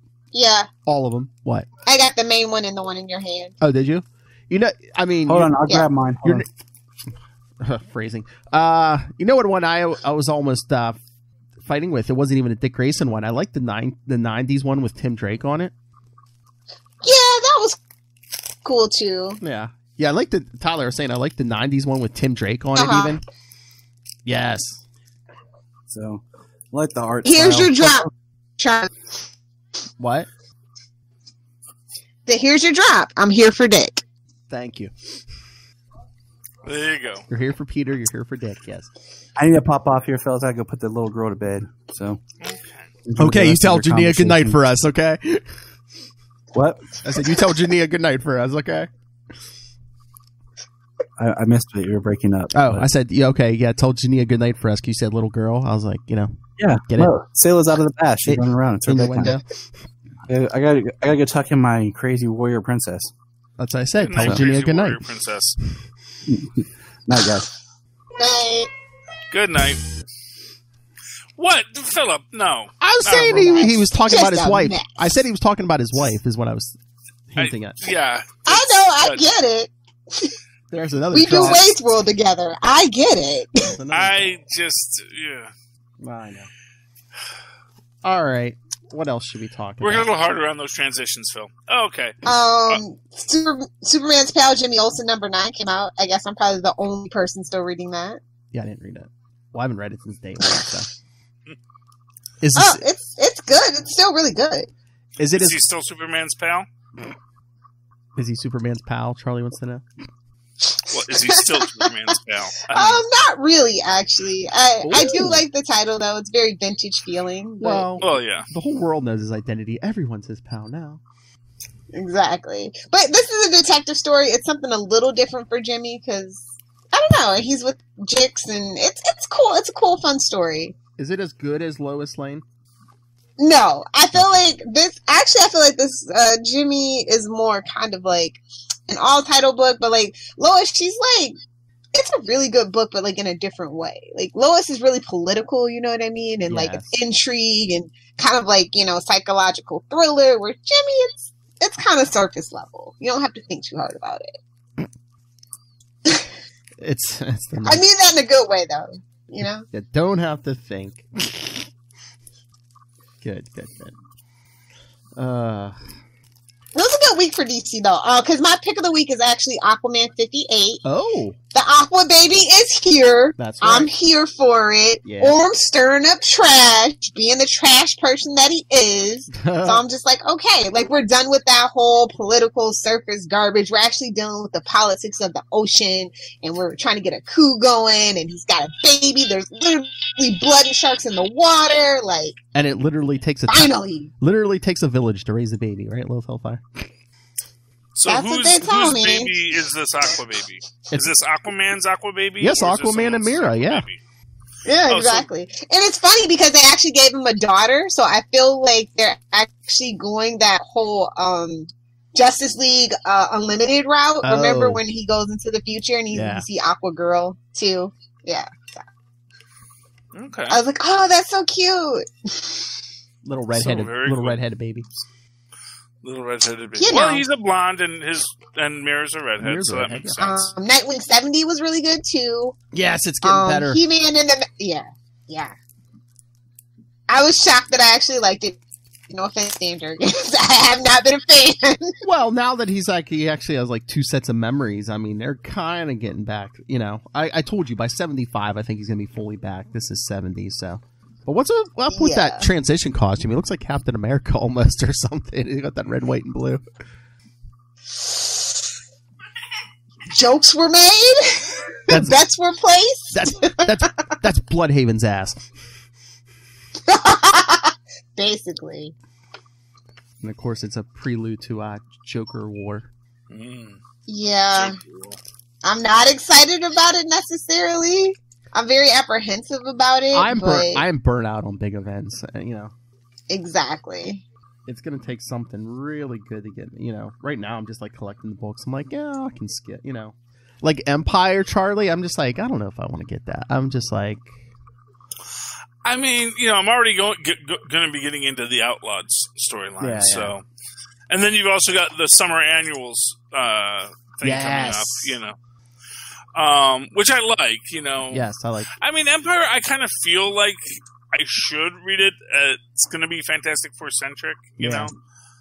Yeah, All of them. What? I got the main one and the one in your hand. Oh, did you? You know, I mean, Hold on, I'll yeah. grab mine. Hold on. phrasing. Uh, you know what one I I was almost uh, fighting with? It wasn't even a Dick Grayson one. I like the nine the '90s one with Tim Drake on it. Yeah, that was cool too. Yeah, yeah. I like the Tyler was saying. I like the '90s one with Tim Drake on Uh-huh. it. Even yes. So, like the art. Here's style. your drop. Try What? the here's your drop. I'm here for Dick. Thank you. There you go. You're here for Peter. You're here for Dick. Yes. I need to pop off here, fellas. I gotta go put the little girl to bed. So, Okay, you tell of Jania good night for us. Okay. What? I said you tell Jania good night for us. Okay. I, I missed it. You were breaking up. Oh, but- I said, yeah, okay, yeah. Told Jania good night for us. You said little girl. I was like, you know, yeah. get it? no, Sayla's out of the bath. She's It- running around. It's her in the bedtime. window. I gotta, I gotta go tuck in my crazy warrior princess. That's what I said. Good Tell Jania good night. Princess. Night, guys. Night. Good night. What, Philip? No. I was saying he, he was talking Just about his a wife. mess. I said he was talking about his wife, is what I was hinting at. Yeah. I know, I But get it. There's another. We do drop. Wade's World together. I get it. There's another I just, yeah. drop. I know. All right. What else should we talk Work a about? little harder on those transitions, Phil. Oh, okay. Um, Super, Superman's pal Jimmy Olsen number nine came out. I guess I'm probably the only person still reading that. Yeah, I didn't read it. Well, I haven't read it since day one. So. Is this, Oh, it's it's good. It's still really good. is it Is as, he still Superman's pal? is he Superman's pal? Charlie wants to know. Is he still Superman's pal? I Um, not really, actually. I I do like the title though. It's very vintage feeling. But Well, well, yeah. the whole world knows his identity. Everyone's his pal now. exactly. But this is a detective story. It's something a little different for Jimmy because I don't know. He's with Jix, and it's it's cool. It's a cool, fun story. Is it as good as Lois Lane? No, I feel like this. Actually, I feel like this uh, Jimmy is more kind of like an all title book, but like Lois, she's like it's a really good book, but like in a different way. Like Lois is really political, you know what I mean, and like it's intrigue and kind of like you know psychological thriller. Where Jimmy, it's it's kind of surface level. You don't have to think too hard about it. It's it's I mean that in a good way, though. You know. you don't have to think. good, good, good. Uh, It was a good week for DC though, because my pick of the week is actually Aquaman 58. oh, The Aqua Baby is here. that's right. I'm here for it. Yeah. Orm stirring up trash, being the trash person that he is. So I'm just like, okay, like we're done with that whole political surface garbage. We're actually dealing with the politics of the ocean, and we're trying to get a coup going. And he's got a baby. There's literally blood and sharks in the water. Like, and it literally takes a finally, literally takes a village to raise a baby, right? Lilith Hellfire. So That's what they told whose me. baby is this Aqua Baby? Is It's- this Aquaman's Aqua Baby? Yes, or is this Aquaman and Mera, yeah. Baby? yeah, Oh, so- exactly. and it's funny because they actually gave him a daughter. So I feel like they're actually going that whole um Justice League uh, Unlimited route. Oh. Remember when he goes into the future and he, Yeah. you see Aqua Girl too? Yeah. Okay. I was like, oh, that's so cute. Little redheaded, very little cool. redheaded baby. Little redheaded baby. You Well, know. he's a blonde and his and Mera's a redhead, Mera's a so that redhead, makes Um, sense. Nightwing 70 was really good too. Yes, it's getting Um, better. He Man and the yeah, yeah. I was shocked that I actually liked it. No offense, Dan Jurgens. I have not been a fan. Well, now that he's like, he actually has like two sets of memories. I mean, they're kind of getting back. You know, I, I told you by seventy five, I think he's gonna be fully back. This is seventy, so. But what's up up with Yeah. that transition costume? He looks like Captain America almost, or something. He got that red, white, and blue. Jokes were made. That's- Bets were placed. That's that's that's Blüdhaven's ass. Basically. And of course, it's a prelude to uh, Joker War. Mm. Yeah. I'm not excited about it necessarily. I'm very apprehensive about it. I'm but. I'm burnt out on big events. uh, You know, exactly. it's gonna take something really good to get. You know, right now I'm just like collecting the books. I'm like, yeah, I can skip. You know, like Empire Charlie. I'm just like, I don't know if I want to get that. I'm just like, I mean, you know, I'm already going going to be getting into the Outlawed s- storyline. Yeah, yeah. so, and then you've also got the summer annuals uh, thing coming up. You know, um, which I like. You know, yes, I like. I mean, Empire. I kind of feel like I should read it. Uh, it's going to be Fantastic Four centric. You Yeah. know,